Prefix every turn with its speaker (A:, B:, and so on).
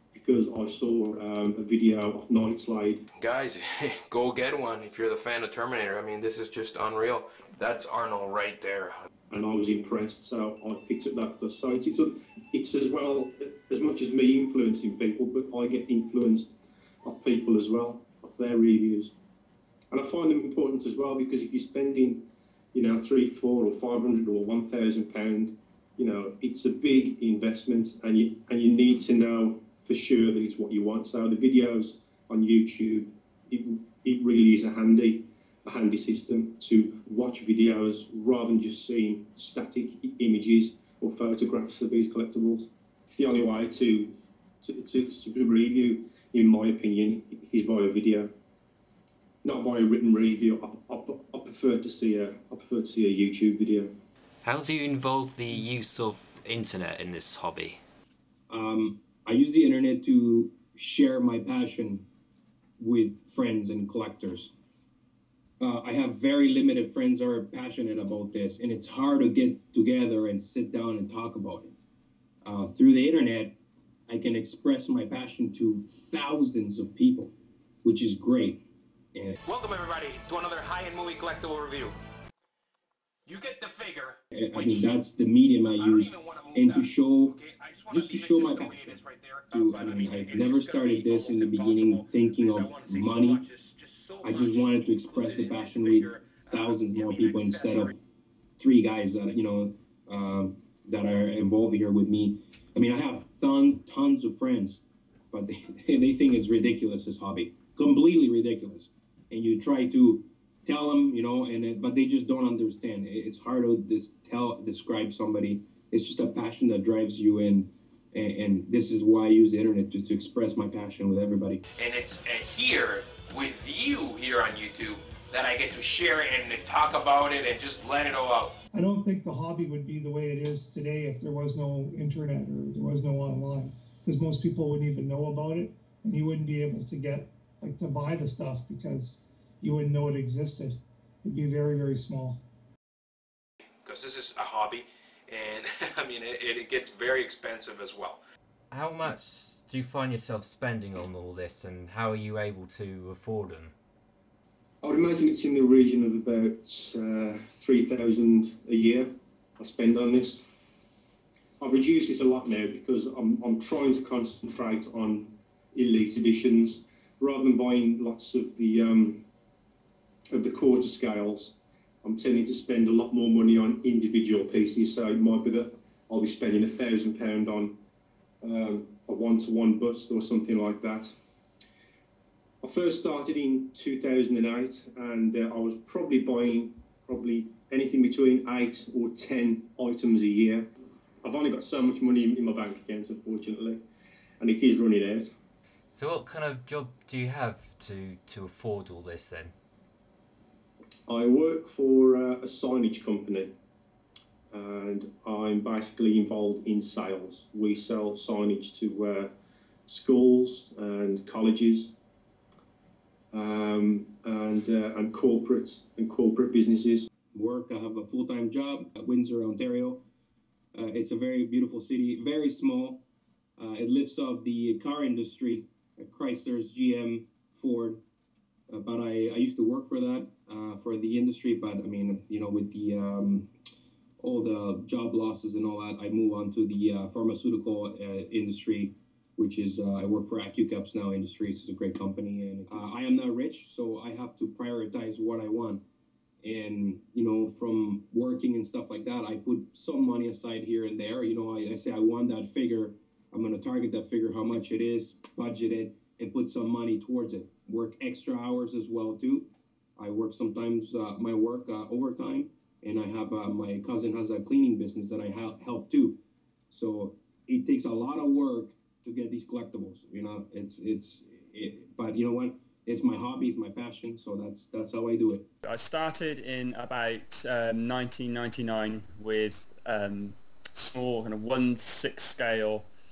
A: because I saw um, a video of Night Slade.
B: Guys, go get one if you're the fan of Terminator. I mean, this is just unreal. That's Arnold right there.
A: and I was impressed. So I picked up that bus. So it's, it's, it's as well as much as me influencing people, but I get influenced of people as well, of their reviews. And I find them important as well because if you're spending, you know, three, four, or five hundred or one thousand pound, you know, it's a big investment, and you and you need to know for sure that it's what you want. So the videos on YouTube, it, it really is a handy a handy system to watch videos rather than just seeing static images or photographs of these collectibles. It's the only way to to, to, to review, in my opinion, is by a video, not by a written review. I, I, I prefer to see a I prefer to see a YouTube video.
C: How do you involve the use of internet in this hobby?
D: Um, I use the internet to share my passion with friends and collectors. Uh, I have very limited friends that are passionate about this, and it's hard to get together and sit down and talk about it. Uh, through the internet, I can express my passion to thousands of people, which is great. And
B: Welcome everybody to another high-end movie collectible review. You get the figure.
D: I I mean, that's the medium I use, and to show, just to show my passion. Right To, I mean, I've never started this in the beginning thinking of money. I just wanted to express the passion with thousands more people instead of three guys that you know um, that are involved here with me. I mean, I have ton, tons of friends, but they, they think it's ridiculous this hobby, completely ridiculous. And you try to tell them, you know, and it, but they just don't understand. It- It's hard to dis- tell describe somebody. It's just a passion that drives you in, and, and this is why I use the internet to, to express my passion with everybody.
B: And it's uh, here with you here on YouTube that I get to share it and talk about it and just let it all out.
E: I don't think the hobby would be the way it is today if there was no internet or there was no online, because most people wouldn't even know about it, and you wouldn't be able to get like to buy the stuff because you wouldn't know it existed. It'd be very very small.
B: Because this is a hobby, and I mean, it, it gets very expensive as well.
C: How much do you find yourself spending on all this, and how are you able to afford them?
A: I would imagine it's in the region of about uh, 3,000 a year I spend on this. I've reduced this a lot now because I'm, I'm trying to concentrate on elite editions rather than buying lots of the um, of the quarter scales. I'm tending to spend a lot more money on individual pieces. So it might be that I'll be spending a thousand pound on um, a one-to-one bust or something like that. I first started in 2008 and uh, I was probably buying probably anything between eight or 10 items a year. I've only got so much money in my bank account, unfortunately, and it is running out.
C: So, what kind of job do you have to to afford all this then?
A: I work for uh, a signage company and I'm basically involved in sales. We sell signage to uh, schools and colleges um, and, uh, and corporate and corporate businesses.
D: Work. I have a full time job at Windsor, Ontario. Uh, it's a very beautiful city, very small. Uh, it lifts off the car industry, Chrysler's, GM, Ford. Uh, but I, I used to work for that, uh, for the industry. But I mean, you know, with the um, all the job losses and all that, I move on to the uh, pharmaceutical industry, which is uh, I work for AccuCaps now Industries. It's a great company, and uh, I am not rich, so I have to prioritize what I want. And you know, from working and stuff like that, I put some money aside here and there. You know, I, I say I want that figure. I'm going to target that figure, how much it is, budget it, and put some money towards it. Work extra hours as well too. I work sometimes uh, my work uh, overtime, and I have uh, my cousin has a cleaning business that I help help too. So it takes a lot of work to get these collectibles. You know, it's it's, it, but you know what? It's my hobby, it's my passion. So that's that's how I do it.
F: I started in about um, 1999 with um, small kind of one six scale